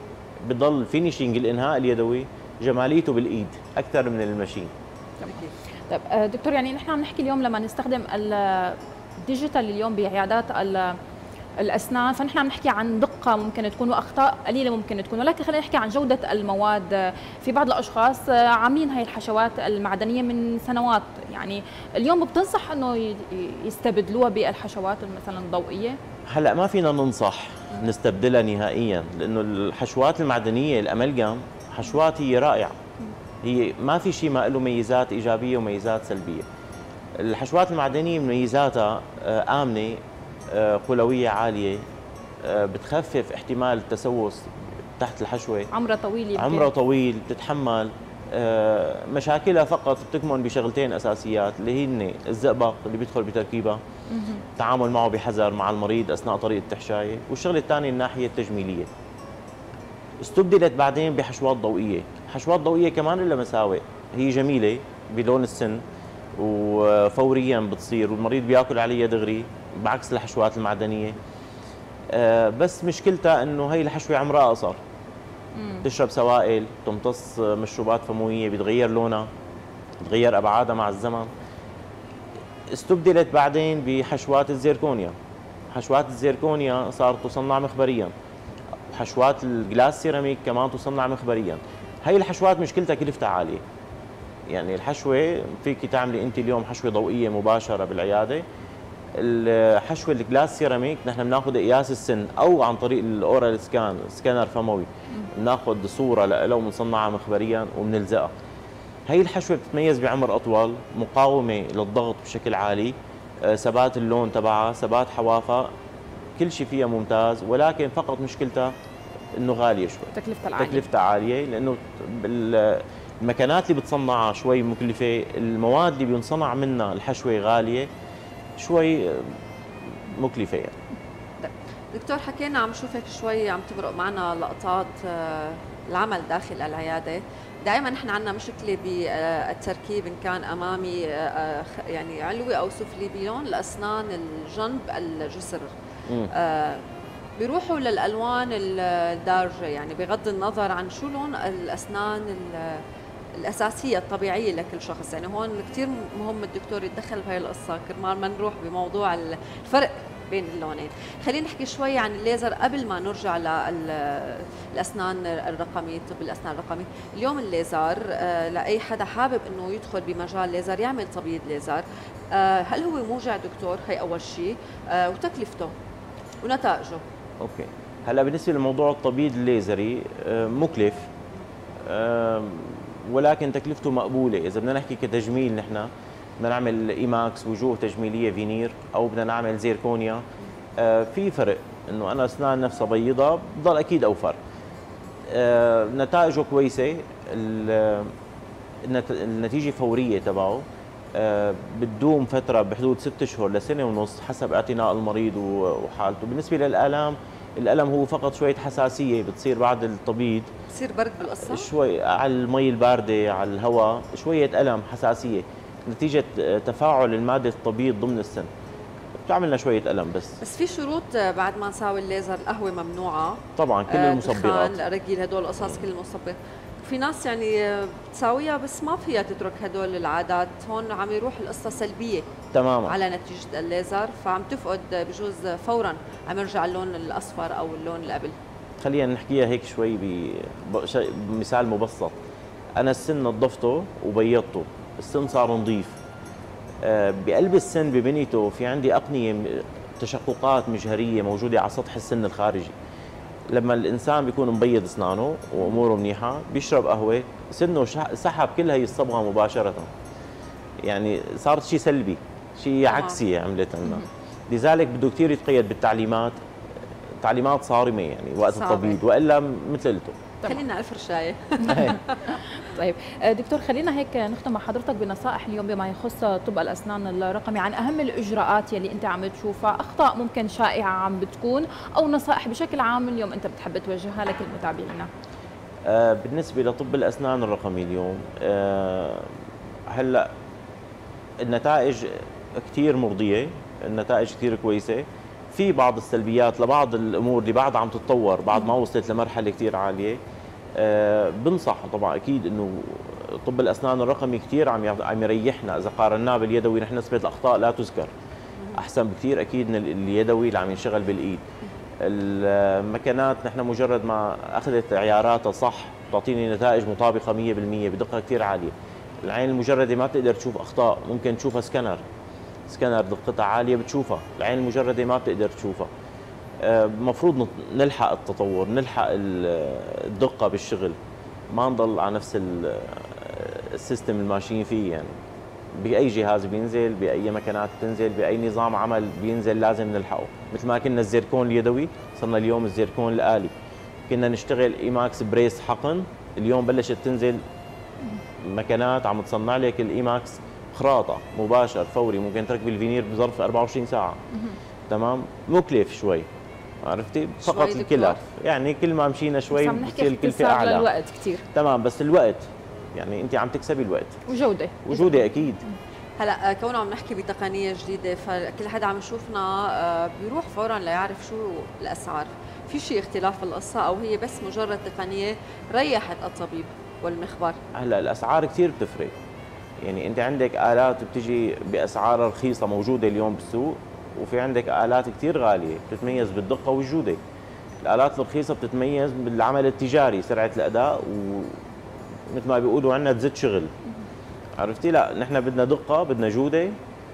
بضل فينيشينج الانهاء اليدوي؟ جماليته بالإيد أكثر من المشين. طيب آه، دكتور يعني نحن عم نحكي اليوم لما نستخدم الديجيتال اليوم بعيادات الأسنان فنحن عم نحكي عن دقة ممكن تكون وأخطاء قليلة ممكن تكون ولكن خلينا نحكي عن جودة المواد. في بعض الأشخاص عاملين هاي الحشوات المعدنية من سنوات يعني اليوم بتنصح إنه يستبدلوها بالحشوات مثلا الضوئية؟ هلأ ما فينا ننصح نستبدلها نهائيا لأنه الحشوات المعدنية الأملجام حشوات هي رائعة. هي ما في شيء ما له ميزات إيجابية وميزات سلبية. الحشوات المعدنية ميزاتها آه، آمنة قلويه عالية. آه، بتخفف احتمال التسوس تحت الحشوة. عمرها طويل يمكن. عمرها طويل بتتحمل. آه، مشاكلها فقط بتكمن بشغلتين أساسيات اللي هن الزئبق اللي بيدخل بتركيبها التعامل معه بحذر مع المريض أثناء طريق التحشاية. والشغلة الثانية الناحية التجميلية. استبدلت بعدين بحشوات ضوئية. حشوات ضوئية كمان لها مساوئ. هي جميلة بلون السن وفوريا بتصير والمريض بياكل عليها دغري. بعكس الحشوات المعدنية. آه، بس مشكلتها إنه هي الحشوة عمرها قصر تشرب سوائل تمتص مشروبات فموية بيتغير لونها بتغير أبعادها مع الزمن. استبدلت بعدين بحشوات الزيركونيا. حشوات الزيركونيا صارت تصنع مخبريا. حشوات الجلاس سيراميك كمان تصنع مخبريا. هي الحشوات مشكلتها كلفتها عالية. يعني الحشوة فيك تعملي انت اليوم حشوة ضوئية مباشرة بالعيادة. الحشوة الجلاس سيراميك نحن بناخذ قياس السن أو عن طريق الأورال سكان سكانر فموي. بناخذ صورة له وبنصنعها مخبريا وبنلزقها. هي الحشوة بتتميز بعمر أطول مقاومة للضغط بشكل عالي. آه، ثبات اللون تبعها ثبات حوافها كل شيء فيها ممتاز ولكن فقط مشكلتها إنه غالية شوي. تكلفتها عالية. تكلفتها عالية لإنه المكانات اللي بتصنعها شوي مكلفة المواد اللي بينصنع منها الحشوة غالية. شوي مكلفة يعني. دكتور حكينا عم شوفك شوي عم تمرق معنا لقطات آه، العمل داخل العيادة. دائما نحن عندنا مشكلة بالتركيب إن كان أمامي آه، آه، يعني علوي أو سفلي بلون الاسنان الجنب الجسر. بيروحوا للألوان الدارجة يعني بغض النظر عن شو لون الأسنان الأساسية الطبيعية لكل شخص. يعني هون كثير مهم الدكتور يتدخل بهي القصة. كرمال ما نروح بموضوع الفرق بين اللونين. خلينا نحكي شوي عن الليزر قبل ما نرجع للاسنان الرقمي طب الأسنان الرقمي. اليوم الليزر آه، لأي حدا حابب إنه يدخل بمجال ليزر يعمل تبييض ليزر. آه، هل هو موجع دكتور؟ هي أول شيء. آه، وتكلفته ونتائجه. أوكي. هلا بالنسبة لموضوع التبييض الليزري مكلف. ولكن تكلفته مقبولة. إذا بدنا نحكي كتجميل نحن بدنا نعمل إيماكس وجوه تجميلية فينير أو بدنا نعمل زيركونيا آه، في فرق إنه أنا أسنان نفسها بيضاء بضل أكيد أوفر. آه، نتائجه كويسة. النتيجة فورية تبعه. آه، بتدوم فترة بحدود ست أشهر لسنة ونص حسب اعتناء المريض وحالته. بالنسبة للآلام الألم هو فقط شوية حساسية بتصير بعد التبييض بصير برد بالقصة؟ شوي على المي الباردة على الهواء شوية ألم حساسية نتيجة تفاعل المادة التبييض ضمن السن. بتعمل لنا شوية ألم بس. بس في شروط بعد ما نساوي الليزر القهوة ممنوعة. طبعا كل آه، المصبغات. رجيل هدول القصص كل المصبغ. في ناس يعني بتساويها بس ما فيها تترك هدول العادات. هون عم يروح القصة سلبية. تماما. على نتيجة الليزر فعم تفقد بجوز فورا عم يرجع اللون الأصفر أو اللون اللي قبل. خلينا نحكيها هيك شوي بمثال مبسط. أنا السن نظفته وبيضته السن صار نظيف. آه، بقلب السن ببنيته في عندي أقنية تشققات مجهرية موجودة على سطح السن الخارجي. لما الإنسان بيكون مبيض أسنانه وأموره منيحة بيشرب قهوة سنه سحب كل هي الصبغة مباشرة. يعني صارت شيء سلبي. شيء عكسي عملت عنا لذلك بده كثير يتقيد بالتعليمات. تعليمات صارمة يعني وقت التبييض وإلا مثل قلته خلينا الف رشايه طيب آه، دكتور خلينا هيك نختم مع حضرتك بنصائح اليوم بما يخص طب الأسنان الرقمي عن أهم الإجراءات يلي أنت عم تشوفها أخطاء ممكن شائعة عم بتكون أو نصائح بشكل عام اليوم أنت بتحب توجهها لك المتابعين؟ آه بالنسبة لطب الأسنان الرقمي اليوم آه هلأ النتائج كثير مرضية النتائج كثير كويسة. في بعض السلبيات لبعض الأمور اللي بعد عم تتطور بعد ما وصلت لمرحلة كثير عالية. أه بنصح طبعا أكيد إنه طب الأسنان الرقمي كثير عم عم يريحنا. إذا قارناه باليدوي نحن نسبة الأخطاء لا تذكر. أحسن بكثير أكيد من اليدوي اللي عم ينشغل بالإيد. المكنات نحن مجرد ما أخذت عياراتها صح تعطيني نتائج مطابقة 100% بدقة كثير عالية. العين المجردة ما بتقدر تشوف أخطاء ممكن تشوفها سكانر. سكانر دقتها عالية بتشوفها العين المجردة ما بتقدر تشوفها. المفروض آه، نلحق التطور نلحق الدقة بالشغل. ما نضل على نفس السيستم اللي ماشيين فيه يعني بأي جهاز بينزل بأي مكانات بتنزل بأي نظام عمل بينزل لازم نلحقه. مثل ما كنا الزيركون اليدوي صرنا اليوم الزيركون الآلي. كنا نشتغل إيماكس بريس حقن اليوم بلشت تنزل مكانات عم تصنع لك الإيماكس خراطة مباشر فوري ممكن تركبي الفينير بظرف 24 ساعة. تمام؟ مكلف شوي عرفتي؟ فقط الكلف يعني كل ما مشينا شوي بتصير الكلفه أعلى. الوقت كثير تمام بس الوقت يعني أنت عم تكسبي الوقت. وجودة. وجودة أكيد. هلا كونه عم نحكي بتقنية جديدة فكل حدا عم يشوفنا آه، بيروح فورا ليعرف شو الأسعار. في شيء اختلاف بالقصة أو هي بس مجرد تقنية ريحت الطبيب والمخبر؟ هلا الأسعار كثير بتفرق. يعني انت عندك آلات بتجي بأسعار رخيصة موجودة اليوم بالسوق وفي عندك آلات كثير غالية بتتميز بالدقة والجودة. الآلات الرخيصة بتتميز بالعمل التجاري سرعة الأداء ومثل ما بيقولوا عندنا تزت شغل. عرفتي؟ لا نحن بدنا دقة بدنا جودة